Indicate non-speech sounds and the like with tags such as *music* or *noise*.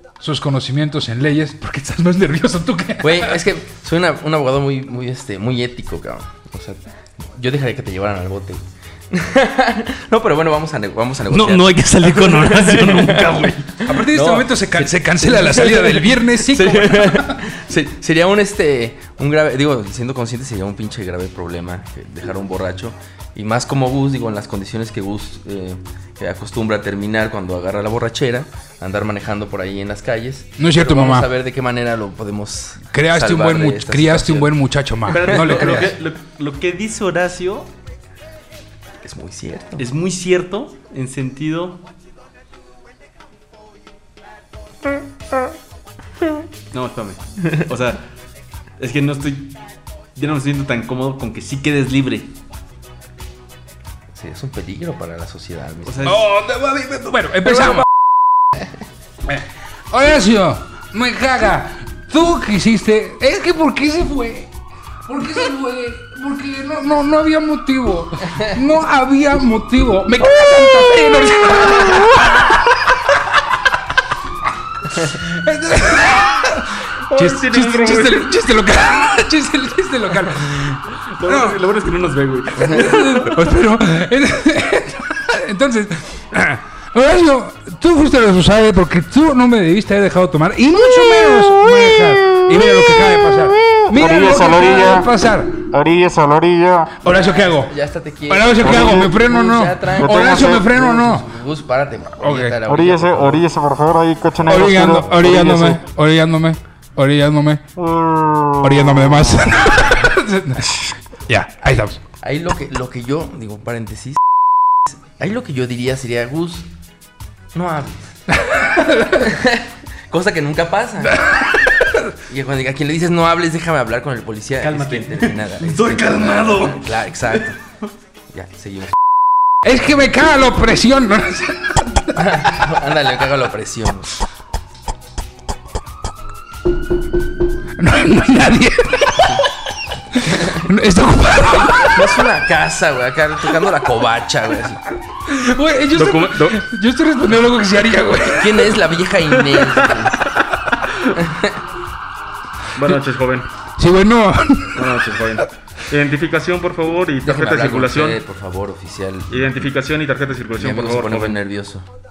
sus conocimientos en leyes. Porque estás más nervioso tú que. Güey, es que soy una- un abogado muy, muy, este, muy ético, cabrón. O sea, yo dejaría que te llevaran *laughs* al bote. no, pero bueno, vamos a, ne- vamos a negociar. que salir *laughs* con Horacio nunca, güey. A partir de este No. momento se, can- se cancela la salida del viernes 5. *laughs* Sería, se- sería un este un grave, digo, siendo consciente sería un pinche grave problema que dejar a un borracho y más como Gus, digo, en las condiciones que Gus eh, que acostumbra a terminar cuando agarra la borrachera, andar manejando por ahí en las calles. No es cierto, Pero mamá. Vamos a ver de qué manera lo podemos. Creaste un, salvar buen de mu- esta criaste un situación. buen muchacho, ma. Pero No le lo, lo creas. que, lo- lo que dice Horacio Es muy cierto. es muy cierto en sentido. No, espérame. O sea, es que no estoy. Ya no me siento tan cómodo con que sí quedes libre. Sí, es un peligro para la sociedad. mi O sea, es- Oh, de- bueno, empezamos. Eh, *laughs* Horacio, me caga. Tú quisiste. Es que ¿por qué se fue? ¿Por qué se fue? Porque no, no, no había motivo. No había motivo. Me caga Santa Fe. no- Chiste, chiste, chiste, chiste local. Chiste, chiste local. lo, bueno es, lo bueno es que no nos ve, güey. Pues, pero, entonces, Horacio, tú fuiste responsable porque tú no me debiste haber dejado tomar y mucho menos manejar. Y mira lo que acaba de pasar. Mira lo Orillas que a acaba la orilla. de pasar. Orillas a la orilla. Horacio, ¿qué hago? Ya hasta te quiero. Horacio, ¿qué hago? ¿Me freno o no? Ya, tranqui. Horacio, ¿me freno o no? Gus, Gus, párate. ahorita la orilla, Oríllese, oríllese, por favor, ahí, coche negro. Orillando, oscuro. orillándome, Oríllese. orillándome, orillándome, Uh, orillándome de más. *laughs* ya, ahí estamos. Ahí lo que, lo que yo, digo, paréntesis. Ahí lo que yo diría sería, Gus, no *laughs* hables. Cosa que nunca *laughs* pasa. Y cuando a quien le dices no hables, déjame hablar con el policía. es Cálmate. que terminada. *laughs* Estoy calmado. Este, *laughs* Claro, exacto. Ya, seguimos. *laughs* Es que me caga la opresión. Ándale, caga la presión. No, hay- no hay nadie. *laughs* Está ocupado. No es una casa, güey, acá tocando la covacha, güey. así. Güey, yo, estoy, Documen- do- yo estoy respondiendo algo que se haría, güey. ¿Quién es la vieja Inés? güey? Buenas noches, joven. Sí, güey, no. Buenas noches, joven. Identificación, por favor, y Déjame tarjeta de hablar con circulación. usted, por favor, oficial. Identificación y tarjeta de Mi circulación, amigo por se favor, pone muy joven. nervioso.